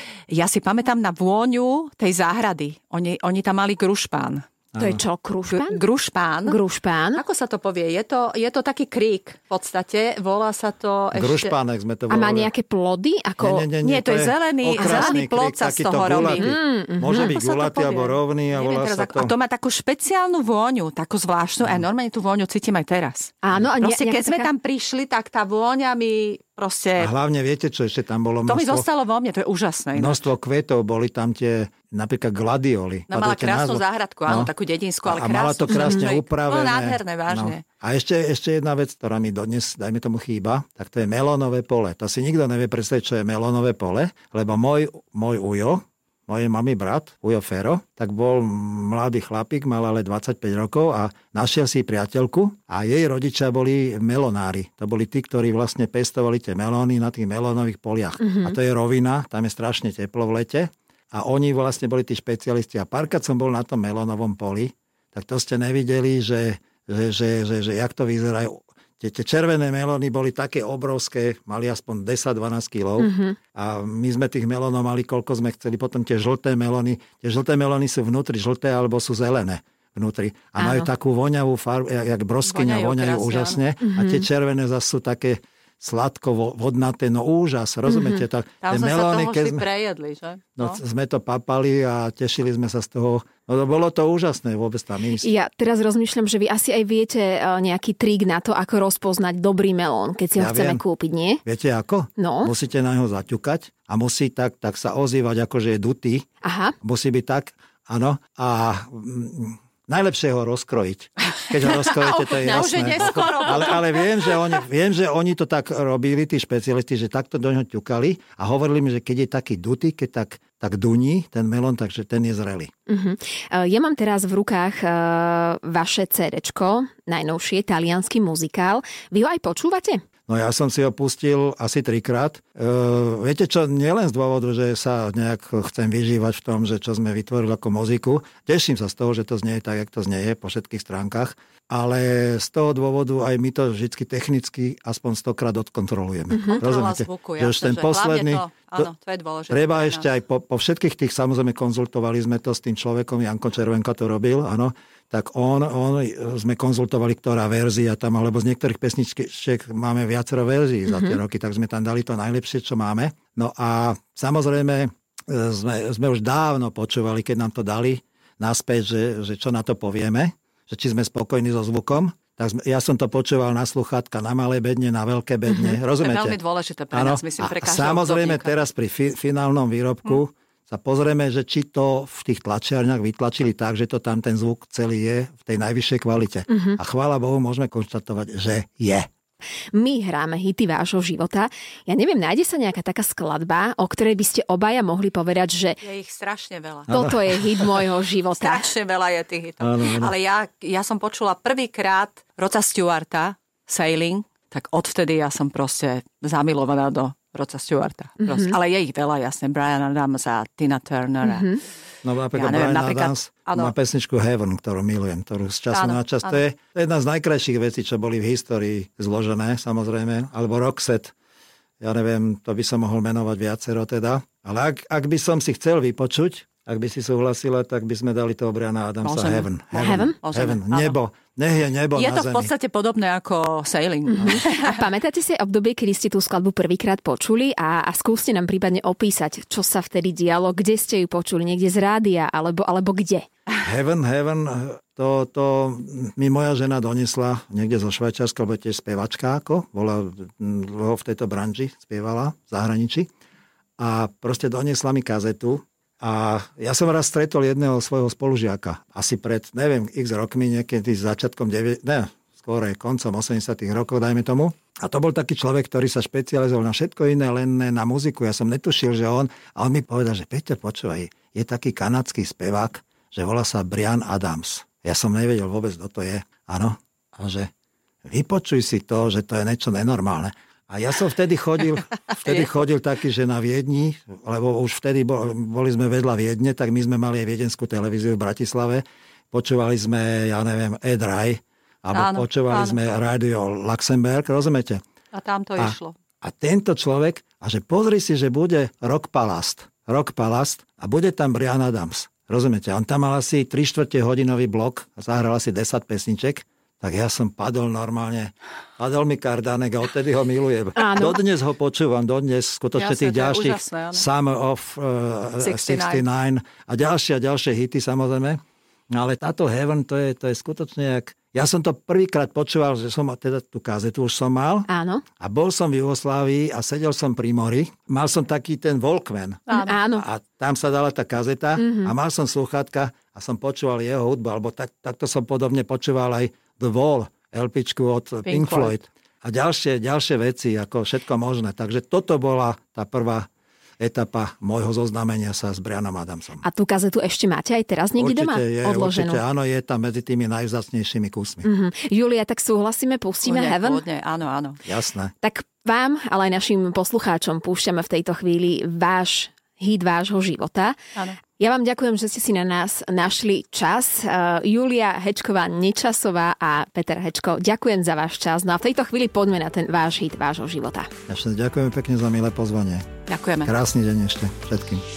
ja si pamätám na vôňu tej záhrady. Oni, oni tam mali grušpán. To je čo, krušpán? Grušpán. Grušpán. Ako sa to povie? Je to, je to taký krík v podstate. Volá sa to ešte... Grušpánek sme to volali. A má nejaké plody? Ako... Nie, nie, nie, nie to, to je zelený, zelený plod sa z toho robí. Mm, mm, Môže byť gulatý alebo rovný a volá sa to... A to má takú špeciálnu vôňu, takú zvláštnu. Mm. A normálne tú vôňu cítim aj teraz. Áno. A nie, Proste, keď taká... sme tam prišli, tak tá vôňa mi proste... A hlavne viete, čo ešte tam bolo? Množstvo, to mi zostalo vo mne, to je úžasné. Množstvo kvetov, boli tam tie napríklad gladioli. No mala krásnu názvo? záhradku, áno, no. takú dedinskú, ale a krásnu. mala to krásne že... upravené. No nádherné, vážne. No. A ešte, ešte jedna vec, ktorá mi dodnes, dajme tomu, chýba, tak to je melónové pole. To si nikto nevie predstaviť, čo je melónové pole, lebo môj, môj ujo, mojej mamy brat, Ujo Fero, tak bol mladý chlapík, mal ale 25 rokov a našiel si priateľku a jej rodičia boli melonári. To boli tí, ktorí vlastne pestovali tie melóny na tých melónových poliach. Mm-hmm. A to je rovina, tam je strašne teplo v lete. A oni vlastne boli tí špecialisti. A párkrát som bol na tom melónovom poli, tak to ste nevideli, že, že, že, že, že jak to vyzerá Tie, tie červené melóny boli také obrovské, mali aspoň 10-12 kg. Mm-hmm. A my sme tých melónov mali, koľko sme chceli. Potom tie žlté melóny. Tie žlté melóny sú vnútri žlté alebo sú zelené vnútri. A Áno. majú takú voňavú farbu, jak, broskyňa, voňajú, voňajú úžasne. Mm-hmm. A tie mhm. červené zase sú také sladko vodnaté, no úžas, rozumiete? Mm-hmm. Tak, Tam sme melóny, sa toho keď sme, prejedli, že? No. no. sme to papali a tešili sme sa z toho. No bolo to úžasné vôbec tam ísť. Ja teraz rozmýšľam, že vy asi aj viete e, nejaký trik na to, ako rozpoznať dobrý melón, keď si ho ja chceme viem. kúpiť, nie? Viete ako? No. Musíte na neho zaťukať a musí tak, tak sa ozývať, ako že je dutý. Aha. Musí byť tak, áno. A mm, Najlepšie ho rozkrojiť. Keď ho rozkrojíte, to je no, jasné. Ale, ale viem, že oni, viem, že oni to tak robili, tí špecialisti, že takto do ňoho ťukali a hovorili mi, že keď je taký dutý, keď tak, tak duní ten melón, takže ten je zrelý. Uh-huh. Ja mám teraz v rukách uh, vaše CD, najnovšie, talianský muzikál. Vy ho aj počúvate? No ja som si ho pustil asi trikrát. E, viete čo, nielen z dôvodu, že sa nejak chcem vyžívať v tom, že čo sme vytvorili ako muziku. Teším sa z toho, že to znie tak, jak to znie po všetkých stránkach. Ale z toho dôvodu aj my to vždy technicky aspoň stokrát odkontrolujeme. Mm-hmm. Rozumiete? Zvuku, že už ten posledný... To, áno, to je dôležité. Treba ešte aj po, po všetkých tých, samozrejme konzultovali sme to s tým človekom, Janko Červenka to robil, áno tak on, on, sme konzultovali, ktorá verzia tam, alebo z niektorých pesničiek máme viacero verzií mm-hmm. za tie mhm. roky, tak sme tam dali to najlepšie, čo máme. No a samozrejme e, sme, sme už dávno počúvali, keď nám to dali naspäť, že, že čo na to povieme, že či sme spokojní so zvukom. Tak sme, ja som to počúval na sluchátka, na malé bedne, na veľké bedne. Mm-hmm. Rozumiete? To je veľmi dôležité pre ano. nás, myslím, pre každého Samozrejme obdobníka. teraz pri fi, finálnom výrobku mm sa pozrieme, že či to v tých tlačiarniach vytlačili tak, že to tam ten zvuk celý je v tej najvyššej kvalite. Uh-huh. A chvála Bohu, môžeme konštatovať, že je. My hráme hity vášho života. Ja neviem, nájde sa nejaká taká skladba, o ktorej by ste obaja mohli povedať, že... Je ich strašne veľa. Toto je hit môjho života. strašne veľa je tých hitov. Ano, ano. Ale ja, ja som počula prvýkrát Roca Stewarta, Sailing, tak odvtedy ja som proste zamilovaná do Roca Stewarta. Mm-hmm. Ale je ich veľa, jasne. Brian Adams a Tina Turner. Mm-hmm. No napríklad ja neviem, Brian napríklad, Adams áno. má pesničku Heaven, ktorú milujem, ktorú z času áno, na čas. Áno. To je jedna z najkrajších vecí, čo boli v histórii zložené, samozrejme. Alebo Roxette. Ja neviem, to by som mohol menovať viacero teda. Ale ak, ak by som si chcel vypočuť, ak by si súhlasila, tak by sme dali toho Briana Adamsa Môžeme. Heaven. Heaven? Heaven? Heaven. Nebo. Nech je nebo Je to v podstate podobné ako Sailing. Mm-hmm. A pamätáte si obdobie, kedy ste tú skladbu prvýkrát počuli a, a skúste nám prípadne opísať, čo sa vtedy dialo, kde ste ju počuli, niekde z rádia, alebo, alebo kde? Heaven, Heaven, to, to mi moja žena donesla niekde zo Švajčiarska, lebo tiež spevačka, ako bola v tejto branži, spievala v zahraničí. A proste donesla mi kazetu a ja som raz stretol jedného svojho spolužiaka, asi pred, neviem, x rokmi, niekedy začiatkom 9, ne, skôr koncom 80 rokov, dajme tomu. A to bol taký človek, ktorý sa špecializoval na všetko iné, len na muziku. Ja som netušil, že on... A on mi povedal, že Peťa, počúvaj, je taký kanadský spevák, že volá sa Brian Adams. Ja som nevedel vôbec, kto to je. Áno. A že vypočuj si to, že to je niečo nenormálne. A ja som vtedy chodil, vtedy chodil taký, že na Viedni, lebo už vtedy boli sme vedľa Viedne, tak my sme mali aj viedenskú televíziu v Bratislave. Počúvali sme, ja neviem, Edraj, alebo áno, počúvali áno. sme Radio Luxemburg, rozumiete? A tam to a, išlo. A tento človek, a že pozri si, že bude Rock Palast, Rock Palast a bude tam Brian Adams. Rozumiete? On tam mal asi 3 čtvrte hodinový blok a zahral asi 10 pesniček tak ja som padol normálne. Padol mi Kardánek a odtedy ho milujem. Áno. Dodnes ho počúvam, dodnes skutočne tých ďalších úžasné, Summer of uh, 69. 69 a ďalšie a ďalšie hity samozrejme. No ale táto Heaven, to je, to je skutočne jak... Ja som to prvýkrát počúval, že som teda tú kazetu už som mal. Áno. A bol som v Jugoslávii a sedel som pri mori. Mal som taký ten Walkman. Áno. A tam sa dala tá kazeta mm-hmm. a mal som sluchátka a som počúval jeho hudbu, alebo tak, takto som podobne počúval aj The Wall, LPčku od Pink, Pink Floyd. Floyd. A ďalšie, ďalšie veci, ako všetko možné. Takže toto bola tá prvá etapa môjho zoznámenia sa s Brianom Adamsom. A tú kazetu ešte máte aj teraz niekde určite doma je, odloženú? Určite áno, je tam medzi tými najvzácnejšími kusmi. Mm-hmm. Julia, tak súhlasíme, pustíme Pôdne, Heaven? Pôdne, áno, áno. Jasné. Tak vám, ale aj našim poslucháčom púšťame v tejto chvíli váš hit vášho života. Áno. Ja vám ďakujem, že ste si na nás našli čas. Uh, Julia Hečková Nečasová a Peter Hečko, ďakujem za váš čas. No a v tejto chvíli poďme na ten váš hit vášho života. Ešte ďakujem pekne za milé pozvanie. Ďakujeme. Krásny deň ešte všetkým.